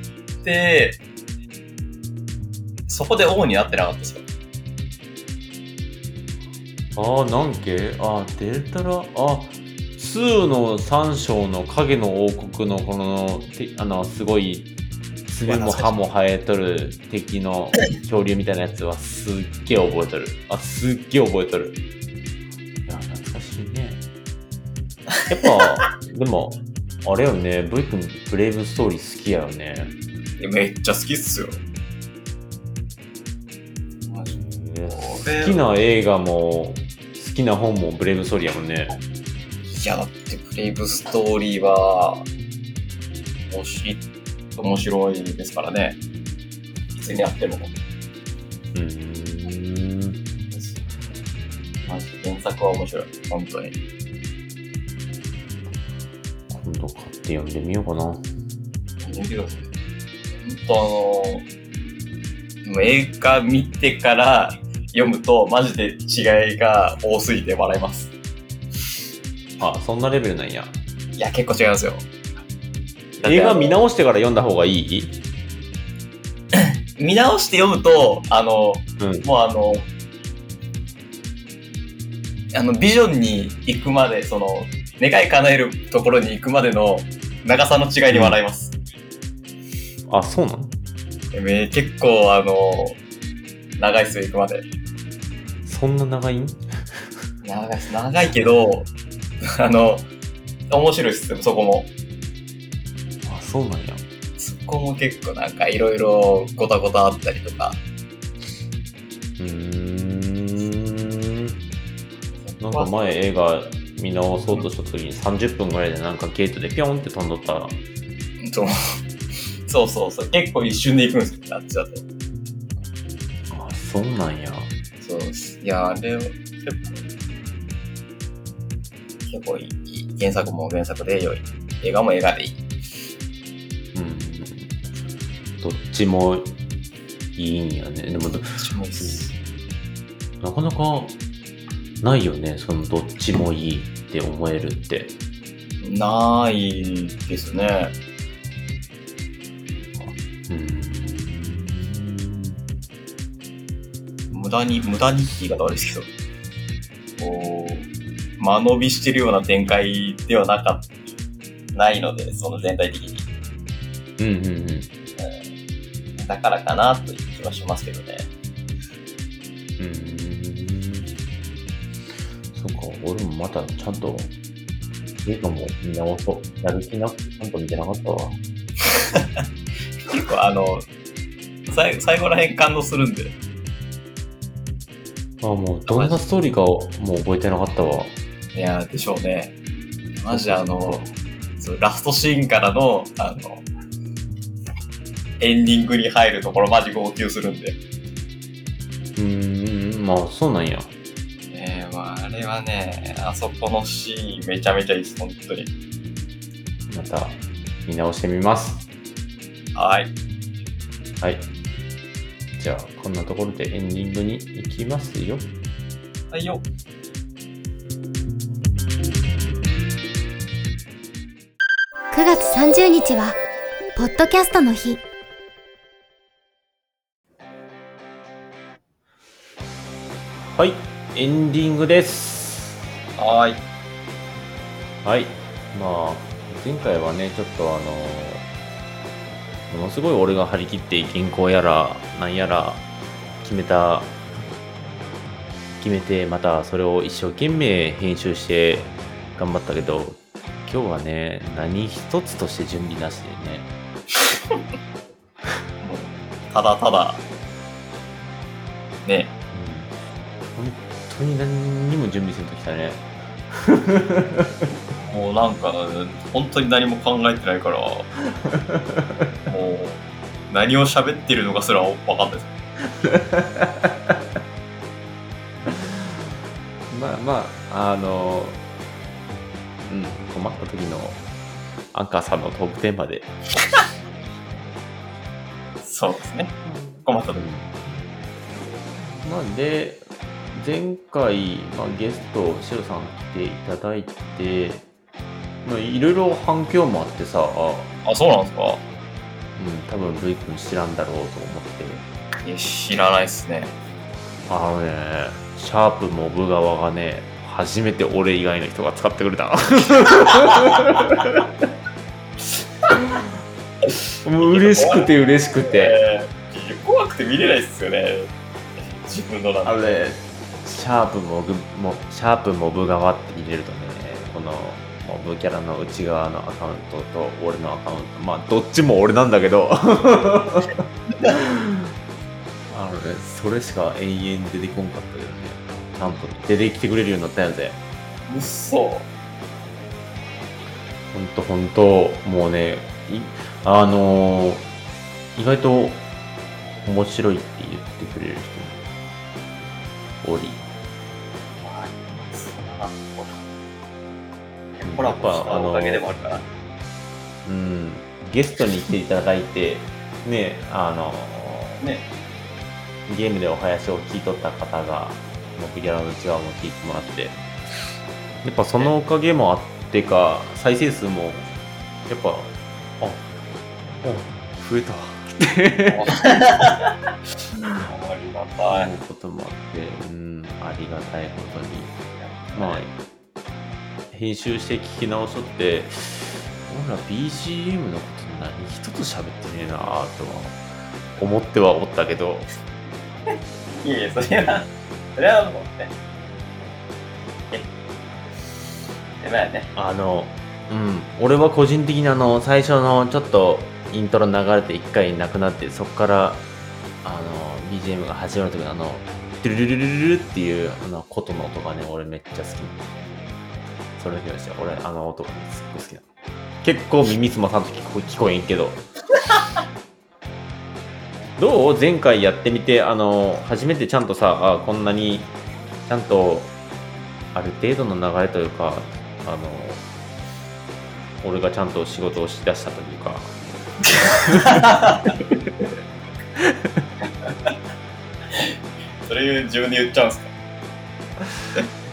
て、そこで王になってなかったですかああ、なんけ？あーデルタラ、あ、2の3章の影の王国のこの、てあの、すごい、爪も歯も生えとる敵の恐竜みたいなやつはすっげえ覚えとる。あ、すっげえ覚えとる。いや、懐かしいね。っぱ、でも、あれよね、ブイ君、ブレイブストーリー好きやよね。めっちゃ好きっすよ。好きな映画も、好きな本もブレイブストーリーやもんね。いや、だってブレイブストーリーは、面白い、面白いですからね。いつにやっても。うーん。マジ原作は面白い。本当に。今度買って読んでみようかな。ださい。本当あの、映画見てから読むと、マジで違いが多すぎて笑います。あ、そんなレベルなんや。いや、結構違いますよ。映画見直してから読んだ方がいい？見直して読むと、あの、うん。もうあの、あの、ビジョンに行くまで、その、願い叶えるところに行くまでの長さの違いに笑います。あ、そうなの？えー結構、あの、長いっすよ、行くまで。そんな長いん？長い長いけど、あの、面白いっすよ、そこも。あ、そうなんや。そこも結構なんかいろいろごたごたあったりとか。うーん。なんか前映画見直そうとした時に30分ぐらいでなんかゲートでピョンって飛んどったら、そうそうそうそう、結構一瞬で行くんですよ、あっちだと。あ、そうなんや。そうです。いや、あれは結構、結構いい。原作も原作で良い。映画も映画でいい。うん。どっちもいいんやね。でもど、どっちもいいっす。なかなかないよね。そのどっちもいいって思えるって。ないですね。うん。無駄に、無駄にって言い方悪いですけど、こう、間延びしてるような展開ではなかっないので、その全体的に。うんうんうん。だからかなという気はしますけどね。うーん。そっか、俺もまたちゃんと映画も見直そう。やる気なくてちゃんと見てなかったわ。結構あの、最後最後ら辺感動するんで。あ、もうどんなストーリーかをもう覚えてなかったわ。いやー、でしょうね。マジあの、ラストシーンからの、あの、エンディングに入るところマジ号泣するんで。うーん、まあそうなんや。えー、まああれはね、あそこのシーンめちゃめちゃいいです、本当に。また見直してみます。はい。はい。じゃあ、こんなところでエンディングに行きますよ。はいよ。9月30日は、ポッドキャストの日。はい、エンディングです。はーい。はい。まあ、前回はね、ちょっとあの、ものすごい俺が張り切って原稿やら、なんやら決めた、決めて、またそれを一生懸命編集して頑張ったけど、今日はね、何一つとして準備なしでね、ただただ、ね、うん、本当に何にも準備せんときたね。もうなんか、本当に何も考えてないから、もう、何を喋ってるのかすらわかんないです。まあまあ、あの、うん、困った時のアンカーさんのトークテーマで。そうですね。困った時。まあで、前回、まあ、ゲスト、シロさん来ていただいて、まあ、いろいろ反響もあってさ、うん、あ、そうなんですか？多分 V 君知らんだろうと思って。いや知らないっすね。あのね、シャープモブ側がね、初めて俺以外の人が使ってくれた。もう嬉しくて嬉しくて。えー怖くて見れないっすよね。自分のなんて。あれ、シャープモブ、もシャープモブ側って入れるとね、このモブキャラの内側のアカウントと俺のアカウント。まあどっちも俺なんだけど。あのねそれしか永遠出てこんかったけどね。ちゃんと出てきてくれるようになったんやぜ。うっそ。ほんとほんともうねいあのー意外と面白いって言ってくれる人もおりコラボしやっぱあのたおかげでもあるから。うんゲストに来ていただいてねあのね。ゲームでお話を聞いとった方が僕ギャラの内側も聞いてもらってやっぱそのおかげもあってか再生数もやっぱああ増えたありがたい。こともあって、うん、ありがたいことに。まあ、編集して聞き直しとって、俺ら BGM のこと何一つ喋ってねえなぁとは思ってはおったけど、いやいや、それは、それはもうね。え、でもやね。あの、うん、俺は個人的にあの、最初のちょっとイントロ流れて一回なくなって、そこから、あの、BGM が始まる時のあの、ドゥルルルルルルっていう、あの、琴の音がね、俺めっちゃ好き。それだけはして、俺、あの音がねすっごい好きなの。結構耳すまさんと聞こ聞こえんけど。どう？前回やってみて、あの、初めてちゃんとさ、あこんなに、ちゃんと、ある程度の流れというか、あの、俺がちゃんと仕事をしだしたというか、それ自分で言っちゃうんすか？